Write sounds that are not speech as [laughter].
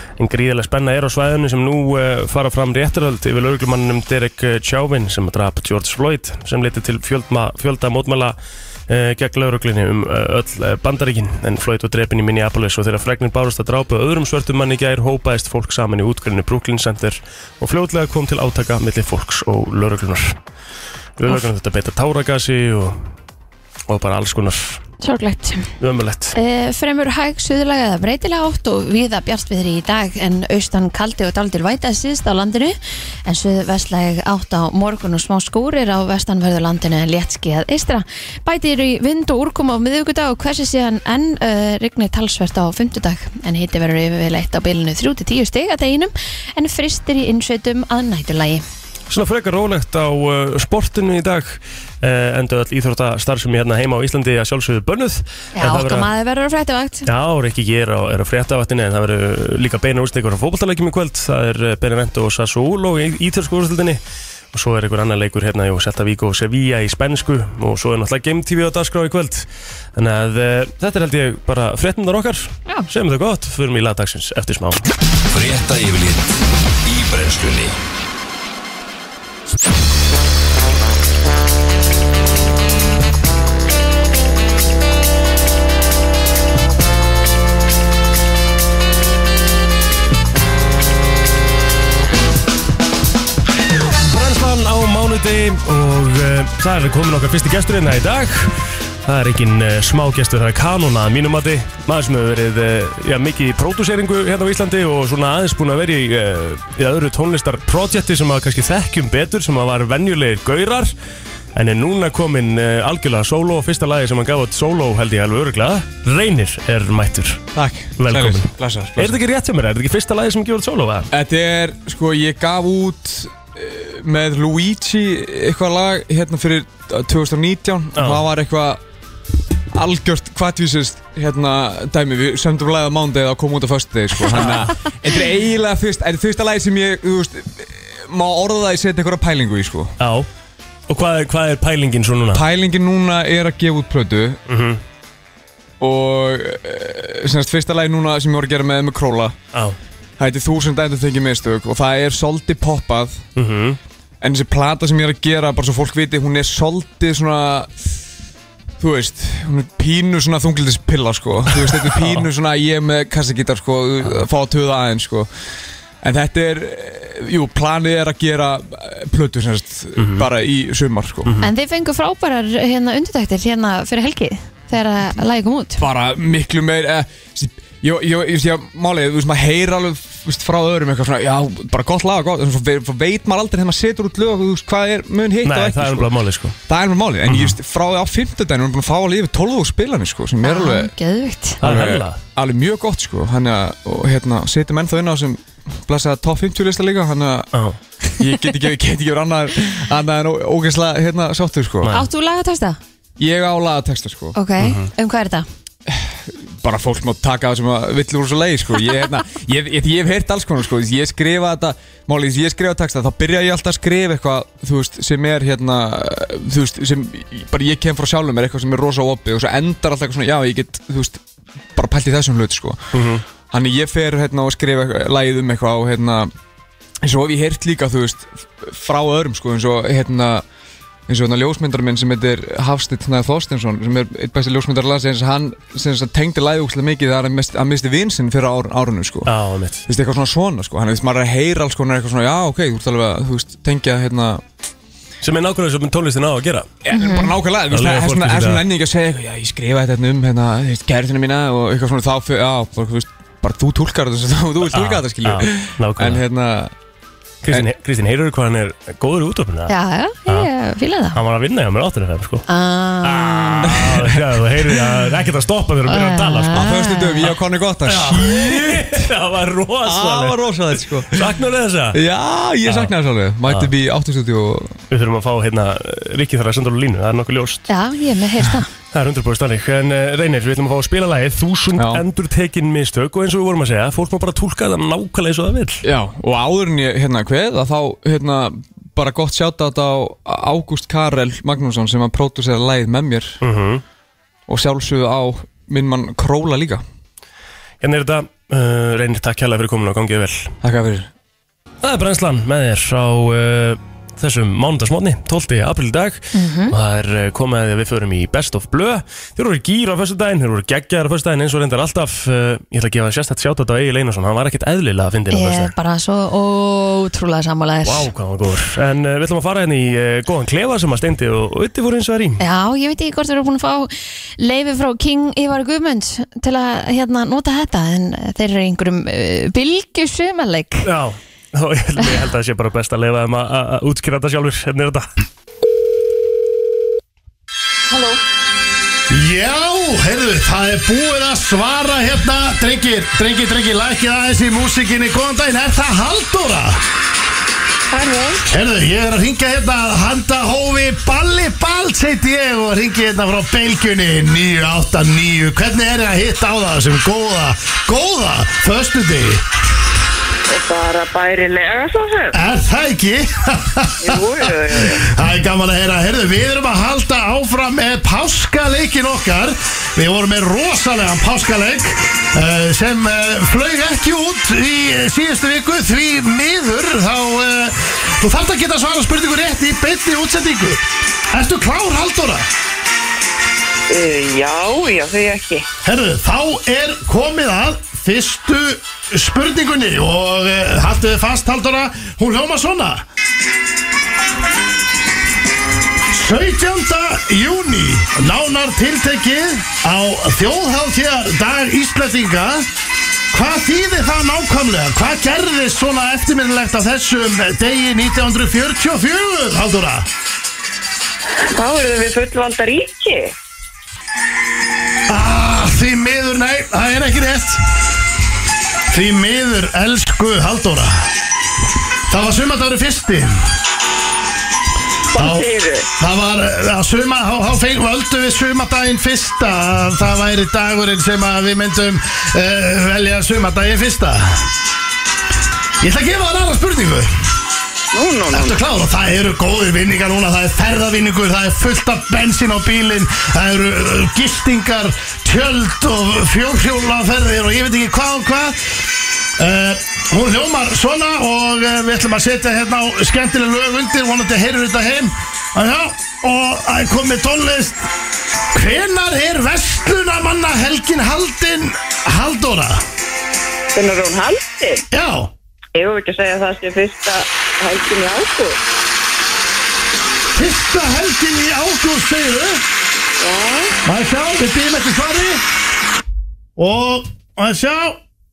En gríðilega spenna er á svæðinu sem nú uh, fara fram réttaröld yfir lauruglumanninum Derek eh, Chauvin sem draf George Floyd sem liti til fjöldma, fjölda mótmæla uh, gegn lauruglunni um uh, öll uh, bandaríkin en Floyd var drepin í Minneapolis og þegar fregnir bárust að drápu öðrum svörtum manni í gær hópaðist fólk saman í útkvælinu Brooklyn Center og fljótlega kom til átaka millir fólks og lauruglunar. Lauruglunar þetta beita táragasi og, og bara alls konar Sorglegt. ömulegt. E, fremur hæg suðulega eða breytilega átt og viða bjartviðri í dag en austan kaldi og daldir væta síðst á landinu en suðvestlæg átt á morgun og smá skúrir á vestanverðu landinu en léttski að eistra. Bætir í vind og úrkoma á miðugudag og hversi síðan enn uh, rignir talsvert á fymtudag en hitti verður yfirleitt á bylunu 3-10 stig að deginum en fristir í innsveitum að nætulagi. Svona frekar rólegt á uh, sportinu í dag uh, enda öll íþróttastarf sem ég hérna heima á Íslandi að sjálfsögðu bönnuð. En Já, það okkar verða- maður verður á fréttavakt. Já, Rikki G er á, er á fréttavatninu en það verður uh, líka beina úrstekur á fótballtalækjum í kvöld það er eh, Benevento og Sassuolo í ítölsku úrstildinni og svo er einhver annar leikur hérna í Celta Vigo og Sevilla í spænsku og svo er náttúrulega Game TV á dagskrá í kvöld þannig að e, þetta er held ég bara fréttundar okkar Já. segjum þau gott, förum í lagdagsins eftir smá Frétta yfirlit í brennslunni Brennslan á mánudegi og uh, það er komin okkar fyrsti gestur hérna í dag Það er engin uh, smá gestur, það er kanona að mínum mati maður sem hefur verið uh, já, mikið í pródúseringu hérna á Íslandi og svona aðeins búin að vera í, uh, í öðru tónlistarprojekti sem að kannski þekkjum betur sem að var venjulegir gaurar en er núna komin uh, algjörlega solo og fyrsta lagi sem hann gaf át solo held ég alveg öruglega Reynir er mættur Takk, Velkomin. Sælir, Er Blessar, blessar. þetta ekki rétt hjá mér? Er þetta ekki fyrsta lagi sem hann gaf át solo? eða? Þetta er, sko, ég gaf út eh, með Luigi eitthvað lag hérna fyrir 2019 Já. og það var eitthvað algjört kvartvísist hérna dæmi, við sömdum lagið á mándegi og komum út á föstudegi, sko, hann [laughs] að þetta er eiginlega fyrst, þetta er fyrsta lagi sem ég, þú veist, eh, má orða það að ég setja einhverja pælingu í, sko Já Og hvað er, hvað er pælingin svo núna? Mhm. Pælingin núna er að gefa út plötu og eh, sem sagt, fyrsta lagi núna sem ég voru að gera með með Króla Já Það heitir þúsund endur þengi mistök og það er svolítið poppað Mhm. En þessi plata sem ég er að gera, bara svo fólk viti, hún er svolítið svona Þú veist, hún er pínu svona þunglindis pilla sko Þú veist, [laughs] þetta er pínu svona ég með kassagítar sko, fá að töða aðeins sko En þetta er, eh, jú, planið er að gera eh, plötu sem sagt, Mhm. bara í sumar sko Mm. En þið fengu frábærar hérna undirtæktir hérna fyrir helgi þegar að lagi kom út. Bara miklu meir, eh, þessi- ég Ég, ég, ég, ég málið, þú veist, maður heyr alveg þú veist, frá öðrum eitthvað svona, já, bara gott lag, gott, en svo ve- svo veit maður aldrei þegar maður setur út lög, þú veist, hvað er mun hitt og Nei, ekki, það er sko. umlað máli sko Það er alveg málið, en ég veist, frá því á fimmtudaginu, við erum búin að fá alveg yfir 12 spilanir, sko, sem er alveg, Geðvikt Það er alveg, hella alveg mjög gott, sko, hann er, og hérna, setjum ennþá inn á sem, blessaða top 50 lista líka, hann er, Já. ég get ekki, get ekki verið annað, annað en ó- ógeðslega, hérna, sáttur, sko. Nei. Mhm. Áttu lagatesta? Ég á lagatexta, sko. Ok, um hvað er þetta? bara fólk má taka það sem að villur úr svo leið sko. ég, hérna, ég, ég, ég hef heyrt alls konar sko. ég skrifa þetta, málið ég skrifa texta þá byrja ég alltaf að skrifa eitthvað þú veist, sem er hérna þú veist, sem bara ég kem frá sjálfum mér eitthvað sem er rosa opið og svo endar alltaf eitthvað svona já, ég get, þú veist, bara pælt í þessum hlut sko. Mhm. Þannig ég fer hérna og skrifa eitthvað- lagið um eitthvað og hérna eins og hef ég heyrt líka, þú veist, f- frá öðrum sko, eins og hérna eins og hérna ljósmyndar minn sem heitir Hafstitt Snæður Þorstinsson sem er eitt besti ljósmyndar landsins hann sem þess að tengdi læðúkslega mikið þegar hann mist- hann misti vinsinn fyrir ár, árunum sko Já, mitt þú veist, eitthvað svona svona sko hann veist, maður er að heyra alls konar eitthvað svona já, ok, þú ert alveg að, þú veist, tengja hérna Sem er nákvæmlega sem tónlistin á að gera Já, bara Mhm. nákvæmlega, Að þú veist, það leyfa er svona, fólki er sér svona að- ennig að segja eitthvað, já, ég skrifa þetta hérna um, hérna, þú veist, gerðina mína og eitthvað svona þá, fyr, já, bara, þú veist, bara þú tólkar þetta, [laughs] sem þú, þú vil tólka Já, þetta, skilju. já, nákvæmlega. En hérna, Kristín, Kristín heyrur hvað hann er góður í útdorfinu Já, já, ég fíla það Hann var að vinna hjá mér áttunum þeim sko Ah, Já, þú heyrir að það er ekkert að stoppa þegar að byrja að tala á sko. föstu dögum, ég og Conny Gottar, Það var það rosalega var rosalega, sko. Saknar þess að Já, ég sakna þess alveg, mætti bí áttustúdíu og, Við þurfum að fá hérna Rikki þarf að senda úr línu Það er nokkuð ljóst Já, ég er með heyrt það Það er undurbúið stannig En uh, Reynir, við ætlum að fá að spila lagið Þúsund Já. endur tekin mistök Og eins og við vorum að segja Fólk má bara tólka það nákvæmlega eins og það vil já, og áður en ég, hérna, hvað, þá, hérna, bara gott sjáta þetta á Ágúst Karel Magnússon sem að pródúsera læð með mér Mhm. og sjálfsögðu á minn mann Króla líka. Hérna er þetta uh, Reynir, takk hérlega fyrir komin og gangið vel Takk fyrir. Það er brennslan með þér á uh, þessum mánudagsmótni, 12. april í dag og Mhm. það er uh, komið að því að við förum í Best of Blö Þeir voru gýr á föstudaginn, þeir voru geggjaðar á föstudaginn eins og reyndar alltaf uh, Ég ætla að gefa sérstætt sjátat á Egil Einarsson, hann var ekkert eðlilega að fyndi á Ég föstudaginn er bara svo ótrúlega sammálaðir Vá, hvað hann var góður En uh, við ætlum að fara hérna í uh, góðan klefa sem að steindi og og Utti fór eins og er í Já, ég veit ekki hvort við erum búin að fá leifi frá King Ívar Guðmunds til að hérna, nota þetta en eh, þeir eru í einhverjum uh, bylgju sumarleik Já, og ég held- ég held að það sé bara best að leifa þeim að- að að útskýra þetta sjálfur Hérna er þetta Já, heyrðu, það er búið að svara hérna Drengir, drengir, drengir, lækið aðeins í músikinni Góðan daginn, er það Halldóra? Heyrðu, ég er að ringja hérna að handa hófi Balli Balls heiti ég og ringi hérna frá Belgjunni 989 Hvernig er ég að hitta á það sem góða, góða, föstudegi? Bara bærilega svo sem Er það ekki? Jú, jú, jú, jú. Það er gaman að heyra, heyrðu, við erum að halda áfram með páskaleikin okkar Við vorum með rosalegan páskaleik eh, sem eh, flög ekki út í eh, síðustu viku því miður þá eh, þú þarft að geta svara spurningu rétt í beinni útsendingu Ertu klár, Halldóra? Eh, Já, já, þau ekki Herru, þá er komið að fyrstu spurningunni og uh, haldið þið fast Halldóra, hún hljóma svona 17. júni nánar tiltekið á þjóðháttíðar dag Íslandinga Hvað þýðir það nákvæmlega? Hvað gerðist svona eftirminnilegt af þessum degi 1944, Halldóra? Þá erum við fullvalda ríki Ah, því miður, nei, það er ekki rétt Því miður, elsku Halldóra Það var sumardagur fyrsti Hvað Já. segirðu? Það var, eh, að suma, þá, þá feng, völdu við sumardaginn fyrsta að Það væri dagurinn sem að við myndum uh, velja sumardaginn fyrsta Ég ætla að gefa þér aðra spurningu Nú, nú, nú Ertu klár? Og það eru góðir vinningar núna, það er ferðavinningur, það er fullt af bensín á bílinn, það eru uh, gistingar, tjöld og fjórhjólaferðir og ég veit ekki hvað og hvað. Uh, hún hljómar svona og uh, við ætlum að setja hérna á skemmtileg lög undir, vonandi heyrur þetta heim. Ajá, og það er komið tónlist. Hvenar er vestlunamanna helgin haldin Haldóra? Hvernig er hún haldið? Já, um Ég voru ekki að segja það sem fyrsta haldin í ágúr fyrsta helgin í ágúst segir þau. Já, Það er sjá, við býðum eftir svari Og og að sjá